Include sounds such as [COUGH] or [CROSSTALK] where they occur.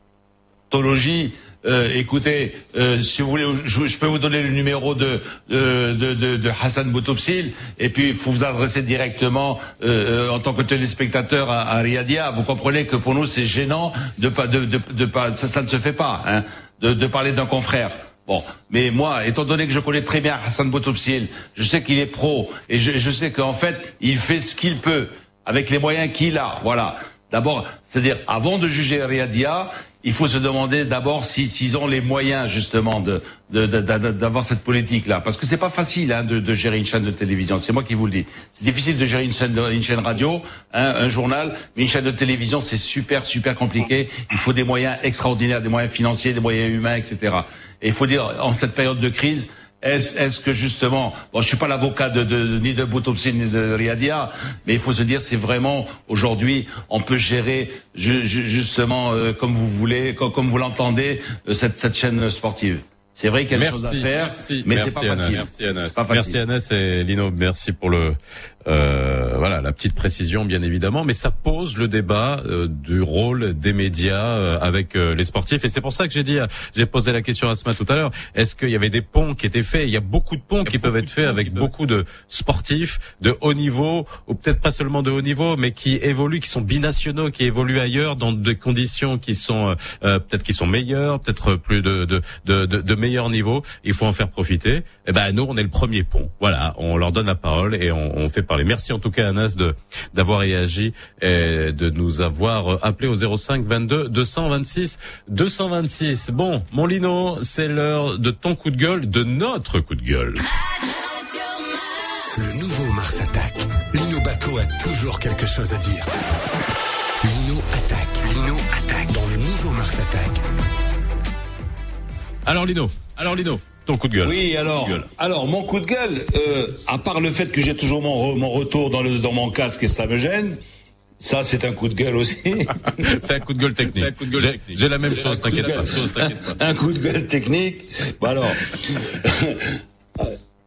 Euh, écoutez, euh, si vous voulez, je, peux vous donner le numéro de de, de, de Hassan Boutopsil, et puis il faut vous adresser directement euh, en tant que téléspectateur à, à Riadia. Vous comprenez que pour nous c'est gênant de pas de, de, de, pas ça, ça ne se fait pas hein, de, de parler d'un confrère. Bon, mais moi, étant donné que je connais très bien Hassan Boutopsil, je sais qu'il est pro et je, je sais qu'en fait, il fait ce qu'il peut avec les moyens qu'il a. Voilà. D'abord, c'est-à-dire, avant de juger Riadia, il faut se demander d'abord s'ils ont les moyens justement de d'avoir cette politique là, parce que c'est pas facile hein, de, de, gérer une chaîne de télévision. C'est moi qui vous le dis. C'est difficile de gérer une chaîne, une chaîne radio, hein, un journal, mais une chaîne de télévision c'est super super compliqué. Il faut des moyens extraordinaires, des moyens financiers, des moyens humains, etc. Et il faut dire en cette période de crise, est-ce est que justement, bon, je suis pas l'avocat de, de, ni de Boutopsi ni de Riadia, mais il faut se dire, c'est vraiment aujourd'hui, on peut gérer justement euh, comme vous voulez, comme, comme vous l'entendez, euh, cette, cette chaîne sportive. C'est vrai qu'il y a des choses à faire, mais c'est pas, facile. Merci Anas. Merci Anas et Lino, merci pour le euh, voilà la petite précision bien évidemment, mais ça pose le débat euh, du rôle des médias euh, avec les sportifs et c'est pour ça que j'ai dit j'ai posé la question à Asma tout à l'heure. Est-ce qu'il y avait des ponts qui étaient faits? Il y a beaucoup de ponts qui peuvent être faits avec beaucoup de sportifs de haut niveau ou peut-être pas seulement de haut niveau, mais qui évoluent, qui sont binationaux, qui évoluent ailleurs dans des conditions qui sont peut-être qui sont meilleures, peut-être plus de de de, de meilleur niveau. Il faut en faire profiter. Eh ben nous, on est le premier pont. Voilà, on leur donne la parole et on, on fait parler. Merci en tout cas Anas de d'avoir réagi et de nous avoir appelé au 05 22 226 226. Bon, mon Lino, c'est l'heure de ton coup de gueule, de notre coup de gueule. Le nouveau Mars attaque. Lino Baco a toujours quelque chose à dire. Lino attaque. Lino attaque. Dans le nouveau Mars attaque. Alors Lino, alors Lino, ton coup de gueule. Oui, alors, Coup de gueule. alors mon coup de gueule, euh, à part le fait que j'ai toujours mon, re- mon retour dans, le, dans mon casque et ça me gêne, ça c'est un coup de gueule aussi. [LAUGHS] C'est un coup de gueule technique. C'est un coup de gueule J'ai- technique. J'ai la même chose, t'inquiète pas. gueule. Chose, t'inquiète pas. un coup de gueule technique. Bon alors, [LAUGHS]